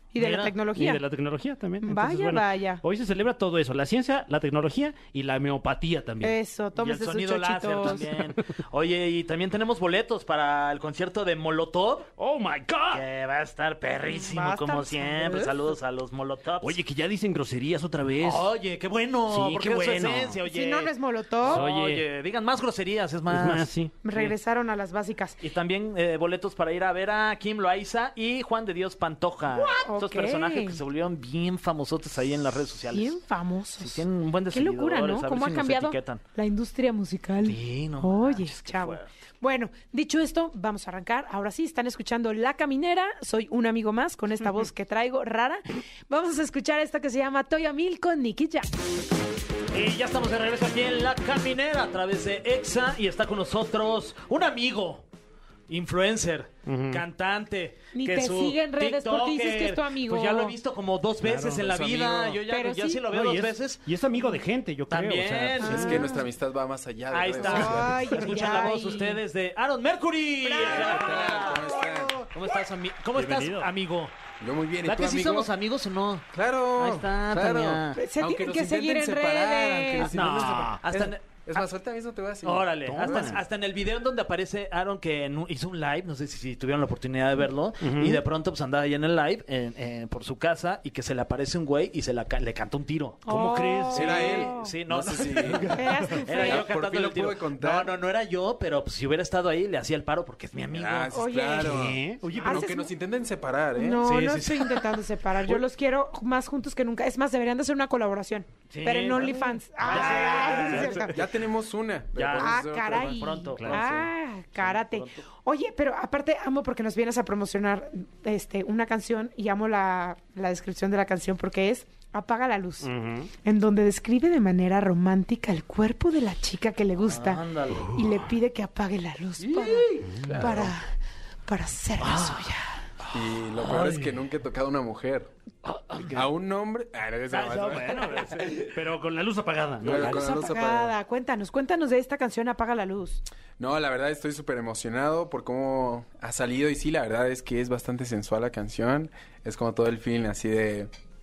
Y de Mira, la tecnología. Y de la tecnología también. Vaya, vaya. Hoy se celebra todo eso, la ciencia, la tecnología y la homeopatía también. Eso, tómese y el sus sonido láser chochitos. también. Oye, y también tenemos boletos para el concierto de Molotov, ¡Oh, my God! que va a estar perrísimo, Va a estar como siempre. sabroso. Saludos a los Molotovs. Oye, que ya dicen groserías otra vez. Oh, Oye, qué bueno, Sí, porque qué es su bueno. esencia, oye. Si no, no es molotov. Soy- Oye, Oye. digan más groserías, es Es más. más, sí. Regresaron a las básicas. Y también eh, boletos para ir a ver a Kim Loaiza y Juan de Dios Pantoja. Estos Ok. personajes que se volvieron bien famosotes ahí en las redes sociales. Bien famosos. Sí, tienen un buen de Qué locura, seguidores, ¿no? a ver Cómo si ha nos cambiado etiquetan. la industria musical. Sí, no Oye, manches, qué chavo. fuerte. Bueno, dicho esto, vamos a arrancar. Ahora sí, están escuchando La Caminera. Soy un amigo más con esta voz que traigo rara. Vamos a escuchar esta que se llama Toya Mil con Nicky Jack. Y ya estamos de regreso aquí en La Caminera a través de EXA y está con nosotros un amigo, influencer, cantante. Ni te sigue en redes porque dices tiktoker. que es tu amigo. Pues ya lo he visto como dos veces en la es vida. amigo. Yo ya, Pero yo sí. sí lo veo No, y dos es- veces. Y es amigo de gente, yo creo. También. o sea, Ah. Es que nuestra amistad va más allá de Ahí redes está. sociales. Ay, ay, Escuchan la ay. voz ustedes de Aaron Mercury. Hola, ¿Cómo están? ¿Cómo estás, ami- ¿Cómo estás Bienvenido. amigo? Yo muy bien, ¿y ¿Verdad tú, que sí amigo? somos amigos o no? Claro, Ahí está, Tania. claro. Se Aunque tienen nos que seguir intenten en redes. aunque nos No, intenten separar. hasta- Es- Es más, ahorita mismo te voy a decir. Órale, Toma. hasta, hasta en el video en donde aparece Aaron que en un- hizo un live, no sé si, si tuvieron la oportunidad de verlo, y de pronto pues andaba ahí en el live en- en- por su casa y que se le aparece un güey y se la ca- le canta un tiro. Oh, ¿Cómo crees? Era él. Sí, no, no, No sé si- Eras tu Era fe. yo Ya, por fin cantando lo el tiro. pude contar. No, no, no era yo, pero pues, si hubiera estado ahí le hacía el paro porque es mi amigo. Gracias, Oye. claro. ¿Qué? Oye, Pero Haces- que nos intenten separar, ¿eh? No, Sí, no sí, sí. estoy intentando separar. Yo los quiero más juntos que nunca. Es más, deberían de hacer una colaboración. Sí, pero en ¿no? OnlyFans. sé, Ah, ya sí, es sé. cierto. Ya tenemos una. pero Ya. podemos Ah, hacer otra. caray. Pronto, pronto. Ah, karate. pronto. Oye, pero aparte amo porque nos vienes a promocionar este una canción y amo la, la descripción de la canción porque es Apaga la luz, en donde describe de manera romántica el cuerpo de la chica que le gusta Ándale. y le pide que apague la luz para, para, para ser Ah. la suya. Y lo peor es que nunca he tocado a una mujer. Ah, A un hombre. Ah, no, es Ah, broma, no, es broma. bueno, pero- pero con la luz apagada. ¿no? Pero La con luz la luz apagada. apagada. Cuéntanos, cuéntanos de esta canción Apaga la luz. No, la verdad estoy súper emocionado por cómo ha salido y sí, la verdad es que es bastante sensual la canción. Es como todo el film así de